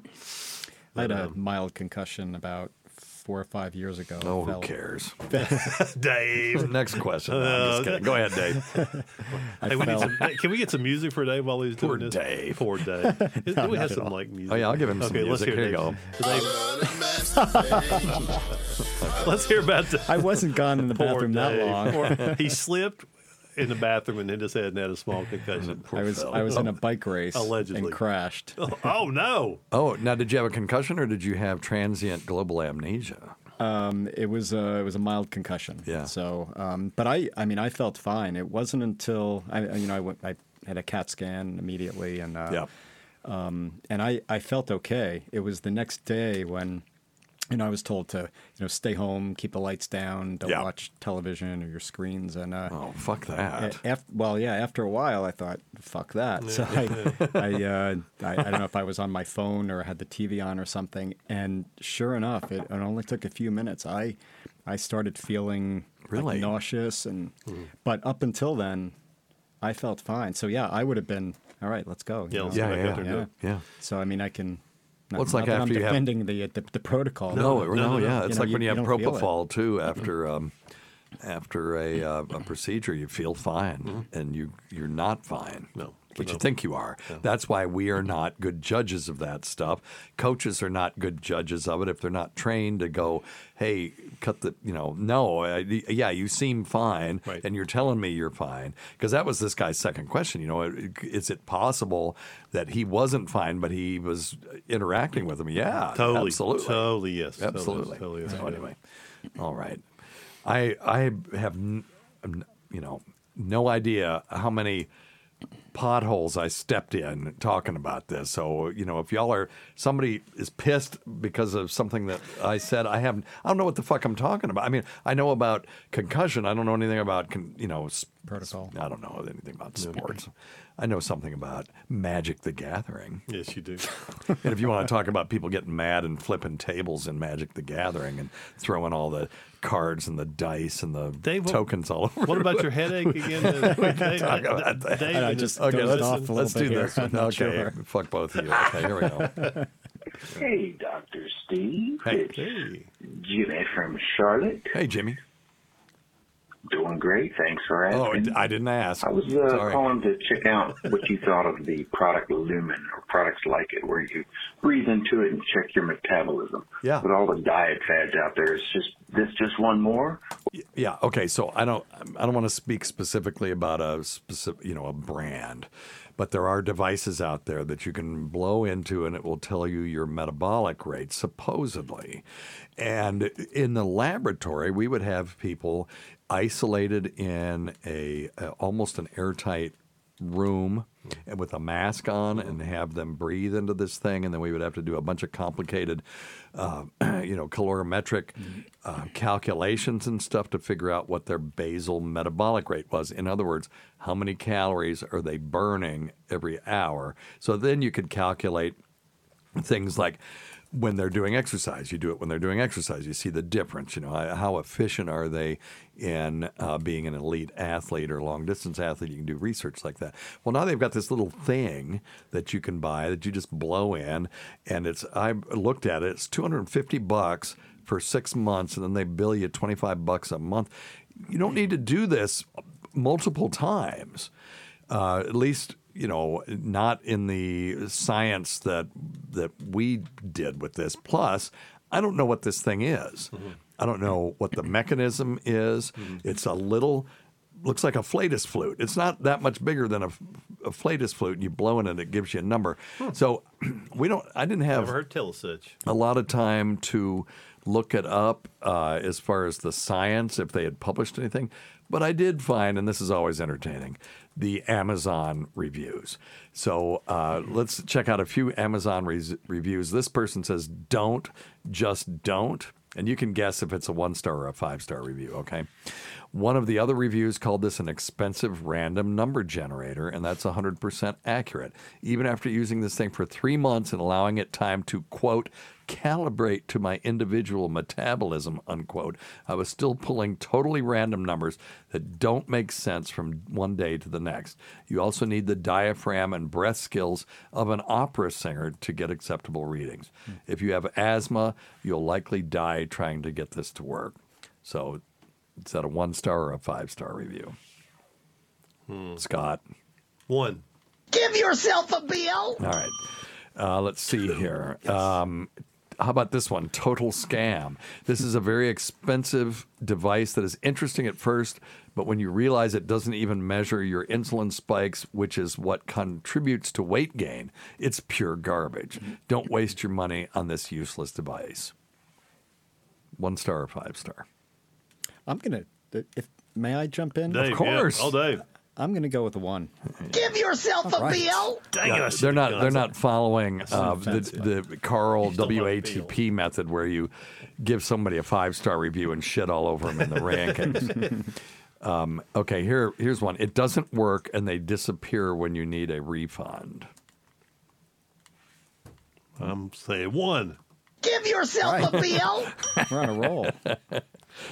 I had a um, mild concussion about four or five years ago. Oh, who cares? Dave. Next question. No, I'm just Uh, kidding. Go ahead, Dave. Hey, we need some, hey, can we get some music for Dave while he's Poor doing this? Dave. Poor Dave. Do No, we have some all. like music? Oh yeah, I'll give him some okay, music. Let's hear Here you go. Dave- let's hear about. The, I wasn't gone in the poor bathroom that long. Poor- he slipped in the bathroom and hit his head and had a small concussion. I was I was in a bike race Allegedly. and crashed. Oh no! Oh, now did you have a concussion or did you have transient global amnesia? Um, it was a, it was a mild concussion. Yeah. So, um, but I I mean I felt fine. It wasn't until I you know I went I had a CAT scan immediately and uh, Yeah. um, and I I felt okay. It was the next day when. You know, I was told to, you know, stay home, keep the lights down, don't Yeah. watch television or your screens, and uh, Oh, fuck that. a- af- well, yeah. After a while, I thought, "Fuck that." So I, I, uh, I, I don't know if I was on my phone or had the TV on or something. And sure enough, it, it only took a few minutes. I, I started feeling like, Really? nauseous, and but up until then, I felt fine. So yeah, I would have been all right. Let's go. Yeah, let's know? go Yeah, yeah, there and do yeah. Yeah. So I mean, I can. Not, Well, it's like that after I'm you have- defending the, the the protocol. No, but, no, no, no. yeah. You It's know, like when you, have don't feel it. propofol too after um, after a, uh, a procedure, you feel fine, and you you're not fine. No, But you think you are. That's why we are not good judges of that stuff. Coaches are not good judges of it if they're not trained to go, hey, cut the, you know, no, I, yeah, you seem fine, Right. and you're telling me you're fine. Because that was this guy's second question. You know, is it possible that he wasn't fine, but he was interacting with him? Yeah, Totally, absolutely. totally yes, totally, Absolutely. totally yes. So anyway, all right. I I have n- you know no idea how many potholes I stepped in talking about this. So you know, if y'all are somebody is pissed because of something that I said, I haven't. I don't know what the fuck I'm talking about. I mean, I know about concussion. I don't know anything about con, you know s- Protocol. I don't know anything about sports. I know something about Magic the Gathering. Yes, you do. And if you want to talk about people getting mad and flipping tables in Magic the Gathering and throwing all the cards and the dice and the Dave, what- tokens all over. What about your headache again? We can talk about that. Dave I just his- Okay, dozed let's, off a let's bit do here. this. One. Okay, sure. fuck both of you. Okay, here we go. Hey, Dr. Steve. Hey. It's Hey. Jimmy from Charlotte. Hey, Jimmy. Doing great. Thanks for asking. Oh, asking. I didn't ask. I was uh, calling to check out what you thought of the product Lumen or products like it, where you breathe into it and check your metabolism. Yeah. With all the diet fads out there, is just this just one more? Yeah. Okay. So I don't. I don't want to speak specifically about a specific, you know, a brand, but there are devices out there that you can blow into, and it will tell you your metabolic rate, supposedly. And in the laboratory, we would have people isolated in a, a almost an airtight room and with a mask on and have them breathe into this thing, and then we would have to do a bunch of complicated, uh, you know, calorimetric uh, calculations and stuff to figure out what their basal metabolic rate was. In other words, how many calories are they burning every hour? So then you could calculate things like when they're doing exercise. You do it when they're doing exercise. You see the difference. You know, how- efficient are they in uh, being an elite athlete or long distance athlete? You can do research like that. Well, now they've got this little thing that you can buy that you just blow in, and it's I looked at it. It's two hundred and fifty bucks for six months, and then they bill you twenty five bucks a month. You don't need to do this multiple times uh, at least you know not in the science that that we did with this. Plus i don't know what this thing is. I don't know what the mechanism is. It's a little looks like a flatus flute. It's not that much bigger than a, a flatus flute you blow in it it gives you a number. So we don't i didn't have Never heard such. a lot of time to look it up uh, as far as the science, if they had published anything. But I did find, and this is always entertaining, the Amazon reviews. So uh, let's check out a few Amazon reviews. This person says, don't, just don't. And you can guess if it's a one star or a five star review, okay? One of the other reviews called this an expensive random number generator, and that's 100% accurate. Even after using this thing for three months and allowing it time to, quote, calibrate to my individual metabolism, unquote, I was still pulling totally random numbers that don't make sense from one day to the next. You also need the diaphragm and breath skills of an opera singer to get acceptable readings. Hmm. If you have asthma, you'll likely die trying to get this to work. So, is that a one star or a five star review? Scott. One. Give yourself a bill. All right. Uh, let's see here. Um, how about this one? Total scam. This is a very expensive device that is interesting at first, but when you realize it doesn't even measure your insulin spikes, which is what contributes to weight gain, it's pure garbage. Don't waste your money on this useless device. One star or five star? I'm gonna. If may I jump in? Dave, Of course. yeah. Oh, Dave. I'm gonna go with a one. Give yourself a right. bill. Yeah, they're not. They're not following uh, the, the Carl WATP method, where you give somebody a five star review and shit all over them in the rankings. um, okay, here here's one. It doesn't work, and they disappear when you need a refund. I'm saying one. Give yourself a bill. We're on a roll.